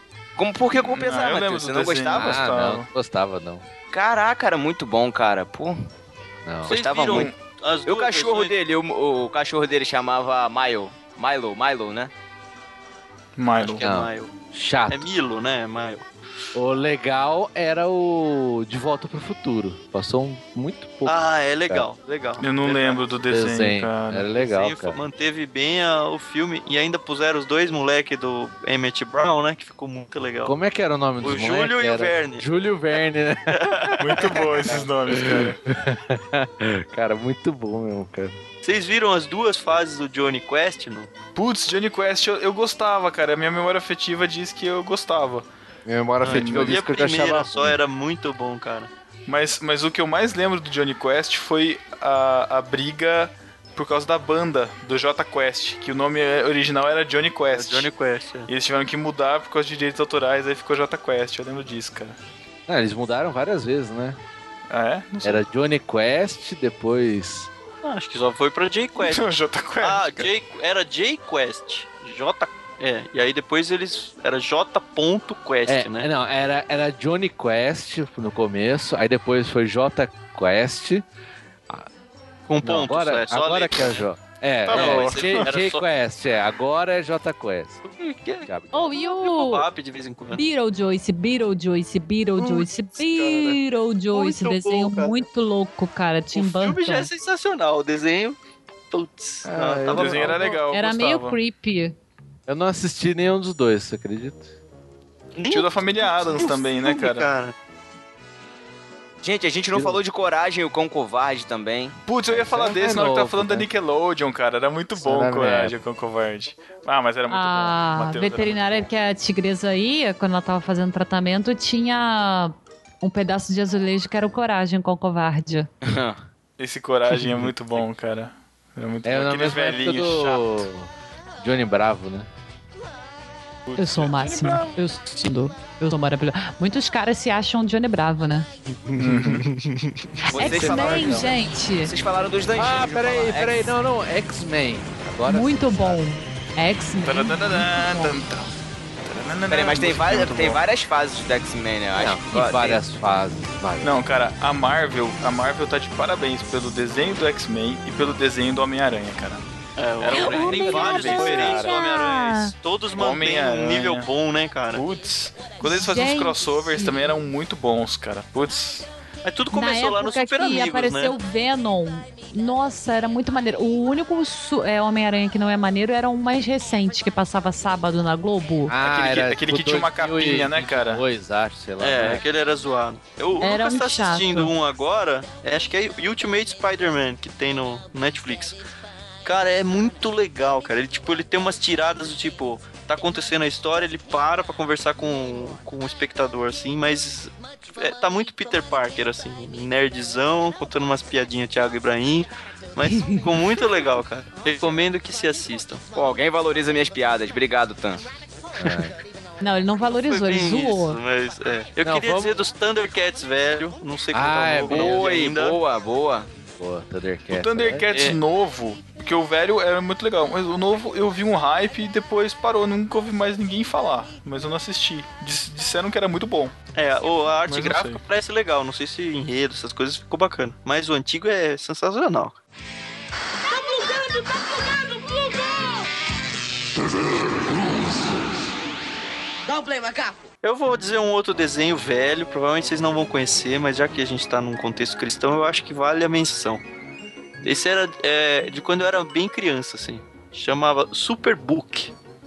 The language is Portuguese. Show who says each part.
Speaker 1: Como, por que
Speaker 2: Não,
Speaker 1: compensar,
Speaker 2: eu lembro
Speaker 1: Matheus? Você
Speaker 2: do
Speaker 1: não
Speaker 2: desenho.
Speaker 3: Ah,
Speaker 1: gostava?
Speaker 2: gostava.
Speaker 3: não, não gostava, não.
Speaker 1: Caraca, era muito bom, cara. Pô,
Speaker 3: Não.
Speaker 4: Vocês
Speaker 1: Gostava
Speaker 4: viram
Speaker 1: muito.
Speaker 4: as
Speaker 1: E o
Speaker 4: duas
Speaker 1: cachorro
Speaker 4: versões?
Speaker 1: dele, o, o cachorro dele chamava Milo. Milo, Milo, né?
Speaker 2: Milo.
Speaker 4: Que é
Speaker 3: Não.
Speaker 4: Milo. É
Speaker 3: Chato.
Speaker 4: Milo, né? Milo.
Speaker 3: O legal era o De Volta pro Futuro. Passou um muito pouco
Speaker 4: Ah, é legal, legal.
Speaker 2: Eu não lembro do desenho,
Speaker 3: desenho.
Speaker 4: É.
Speaker 2: cara.
Speaker 3: Era legal,
Speaker 4: Sim,
Speaker 3: cara.
Speaker 4: Manteve bem a- o filme e ainda puseram os dois moleque do Emmett Brown, né? Que ficou muito legal.
Speaker 3: Como é que era o nome
Speaker 4: O
Speaker 3: dos
Speaker 4: Júlio
Speaker 3: moleques?
Speaker 4: e o
Speaker 3: Era
Speaker 4: Verne.
Speaker 3: Júlio e o Verne, né?
Speaker 2: Muito bom esses nomes, cara.
Speaker 3: cara, muito bom mesmo, cara.
Speaker 4: Vocês viram as duas fases do Johnny Quest? Não?
Speaker 2: Putz, Johnny Quest, eu, eu gostava, cara. A minha memória afetiva diz que eu gostava.
Speaker 3: Minha memória afetiva
Speaker 4: Ah, eu vi
Speaker 3: diz
Speaker 4: a
Speaker 3: que eu já
Speaker 4: primeira
Speaker 3: achava.
Speaker 4: só, é. era muito bom, cara.
Speaker 2: Mas, mas o que eu mais lembro do Johnny Quest foi a, a briga por causa da banda do J Quest, que o nome é- original era Johnny
Speaker 4: É
Speaker 2: Quest.
Speaker 4: Johnny Quest. é.
Speaker 2: E eles tiveram que mudar por causa de direitos autorais, aí ficou J Quest, eu lembro disso, cara.
Speaker 3: Não, eles mudaram várias vezes, né?
Speaker 2: Ah, é? Não sei.
Speaker 3: Era Johnny Quest, depois
Speaker 4: Ah, acho que só foi pra J-Quest.
Speaker 2: Jota Quest.
Speaker 4: Ah,
Speaker 2: cara.
Speaker 4: J, era J-Quest. J. É, e aí depois eles. Era J.Quest,
Speaker 3: É,
Speaker 4: né?
Speaker 3: Não, era, era Johnny Quest no começo, aí depois foi J Quest.
Speaker 2: Um
Speaker 4: Com
Speaker 3: Não,
Speaker 4: pontos,
Speaker 3: agora
Speaker 4: é, só
Speaker 3: agora
Speaker 4: letra.
Speaker 3: que é J. É,
Speaker 2: Tá
Speaker 3: é,
Speaker 2: bom.
Speaker 3: J,
Speaker 4: Era
Speaker 3: J
Speaker 4: só-
Speaker 3: Quest, é, agora é J Quest.
Speaker 4: Que- que-
Speaker 3: Gabi.
Speaker 5: Ou Oh, e
Speaker 3: é
Speaker 4: que
Speaker 5: o
Speaker 4: pop de vez em quando.
Speaker 5: Beetlejuice, Beetlejuice, Beetlejuice, Beetlejuice.
Speaker 4: Muito bom,
Speaker 5: Desenho
Speaker 4: cara.
Speaker 5: muito louco, cara.
Speaker 4: O
Speaker 5: Tim
Speaker 4: filme já é
Speaker 5: Burton.
Speaker 4: sensacional, o desenho. Putz,
Speaker 3: Ah,
Speaker 4: não,
Speaker 3: eu-
Speaker 2: O
Speaker 4: tava
Speaker 2: desenho era legal. eu
Speaker 5: Era meio
Speaker 2: gostava.
Speaker 5: creepy.
Speaker 3: Eu não assisti nenhum dos dois, você acredita?
Speaker 4: Nem
Speaker 2: Tio da família Adams
Speaker 4: o
Speaker 2: também, né,
Speaker 4: filme,
Speaker 2: cara?
Speaker 1: Gente, a gente não falou de Coragem, o Cão Covarde também.
Speaker 2: Putz, eu ia falar
Speaker 3: Esse é
Speaker 2: desse na hora que tá
Speaker 3: novo,
Speaker 2: falando da
Speaker 3: né?
Speaker 2: Nickelodeon, cara. Era muito
Speaker 3: Isso
Speaker 2: bom
Speaker 3: era
Speaker 2: Coragem com o Covarde. Ah, mas era muito bom.
Speaker 5: A
Speaker 2: Mateus, era-
Speaker 5: veterinária que é a tigresa ia, quando ela tava fazendo tratamento, tinha um pedaço de azulejo que era o coragem com o covarde.
Speaker 2: Esse Coragem é muito bom, cara. Era muito
Speaker 3: É
Speaker 2: bom.
Speaker 3: na
Speaker 2: Aqueles
Speaker 3: mesma época
Speaker 2: velhinhos
Speaker 3: do
Speaker 2: chato.
Speaker 3: Johnny Bravo, né?
Speaker 5: Eu sou o máximo. Eu sou, eu sou maravilhoso. Muitos caras se acham Johnny Bravo, né?
Speaker 1: Vocês falaram,
Speaker 5: X-Men, gente.
Speaker 1: vocês falaram dos danjinhos.
Speaker 3: Ah,
Speaker 1: deixa eu
Speaker 3: peraí,
Speaker 1: falar.
Speaker 3: peraí, não, não, X-Men. Agora
Speaker 5: Muito bom. X-Men.
Speaker 2: Tarananã,
Speaker 5: muito bom.
Speaker 2: tantã. Tarananã,
Speaker 1: Peraí, mas tem
Speaker 2: música
Speaker 1: várias,
Speaker 2: muito
Speaker 1: tem
Speaker 2: boa.
Speaker 1: várias fases do X-Men, né? Eu acho que
Speaker 3: Não, e
Speaker 1: tem-
Speaker 3: várias fases, várias.
Speaker 2: Não, cara, a Marvel, a Marvel tá de parabéns pelo desenho do X-Men e pelo desenho do Homem-Aranha, cara.
Speaker 4: É, o Homem-Aranha tem
Speaker 5: Homem-Aranha.
Speaker 4: vários diferentes do Homem-Aranha. né, Todos mantêm um
Speaker 2: Homem-Aranha.
Speaker 4: nível bom, né, cara?
Speaker 2: Putz, quando eles faziam os
Speaker 5: Gente.
Speaker 2: crossovers também eram muito bons, cara. Putz,
Speaker 4: Mas tudo começou
Speaker 5: Na
Speaker 4: lá no
Speaker 5: época
Speaker 4: Super
Speaker 5: que
Speaker 4: Amigos,
Speaker 5: apareceu
Speaker 4: né?
Speaker 5: o Venom. Nossa, era muito maneiro. O único su- é, Homem-Aranha que não é maneiro era um mais recente, que passava sábado na Globo.
Speaker 3: Ah,
Speaker 2: Aquele que- aquele que
Speaker 3: tipo
Speaker 2: tinha uma capinha, né, cara?
Speaker 3: 2022, acho, sei lá.
Speaker 4: É,
Speaker 3: né?
Speaker 4: aquele era zoado. Eu, o
Speaker 5: Era
Speaker 4: Lucas tá
Speaker 5: um chato.
Speaker 4: assistindo um agora, é, acho que é Ultimate Spider-Man, que tem no Netflix. Cara, é muito legal, cara. Ele, tipo, ele tem umas tiradas do tipo, tá acontecendo a história, ele para pra conversar com, com o espectador, assim, mas é, tá muito Peter Parker, assim, nerdzão, contando umas piadinhas Thiago Ibrahim, mas ficou muito legal, cara. Recomendo que se assistam.
Speaker 1: Pô, alguém valoriza minhas piadas. Obrigado, Tan.
Speaker 5: Não, ele não valorizou,
Speaker 4: Foi
Speaker 5: ele
Speaker 4: bem
Speaker 5: zoou.
Speaker 4: isso, mas, é. Eu
Speaker 3: Não,
Speaker 4: queria
Speaker 3: vamos-
Speaker 4: dizer dos Thundercats, velho. Não sei qual
Speaker 3: Ah,
Speaker 4: tá o
Speaker 3: é
Speaker 4: novo, não vi
Speaker 1: Boa, hein?
Speaker 4: ainda.
Speaker 1: boa, boa.
Speaker 3: Pô, Thundercats.
Speaker 2: o Thundercats
Speaker 4: É.
Speaker 2: novo, porque o velho era muito legal, mas o novo eu vi um hype e depois parou, nunca ouvi mais ninguém falar, mas eu não assisti. Dis- disseram que era muito bom.
Speaker 4: É, o, a
Speaker 2: Mas
Speaker 4: arte
Speaker 2: não
Speaker 4: gráfica
Speaker 2: sei.
Speaker 4: parece legal. Não sei se enredo, essas coisas ficou bacana. Mas o antigo é sensacional.
Speaker 6: Dá um play, macaco.
Speaker 4: Eu vou dizer um outro desenho velho, provavelmente vocês não vão conhecer, mas já que a gente tá num contexto cristão, eu acho que vale a menção. Esse era é, de quando eu era bem criança, assim. Chamava Superbook.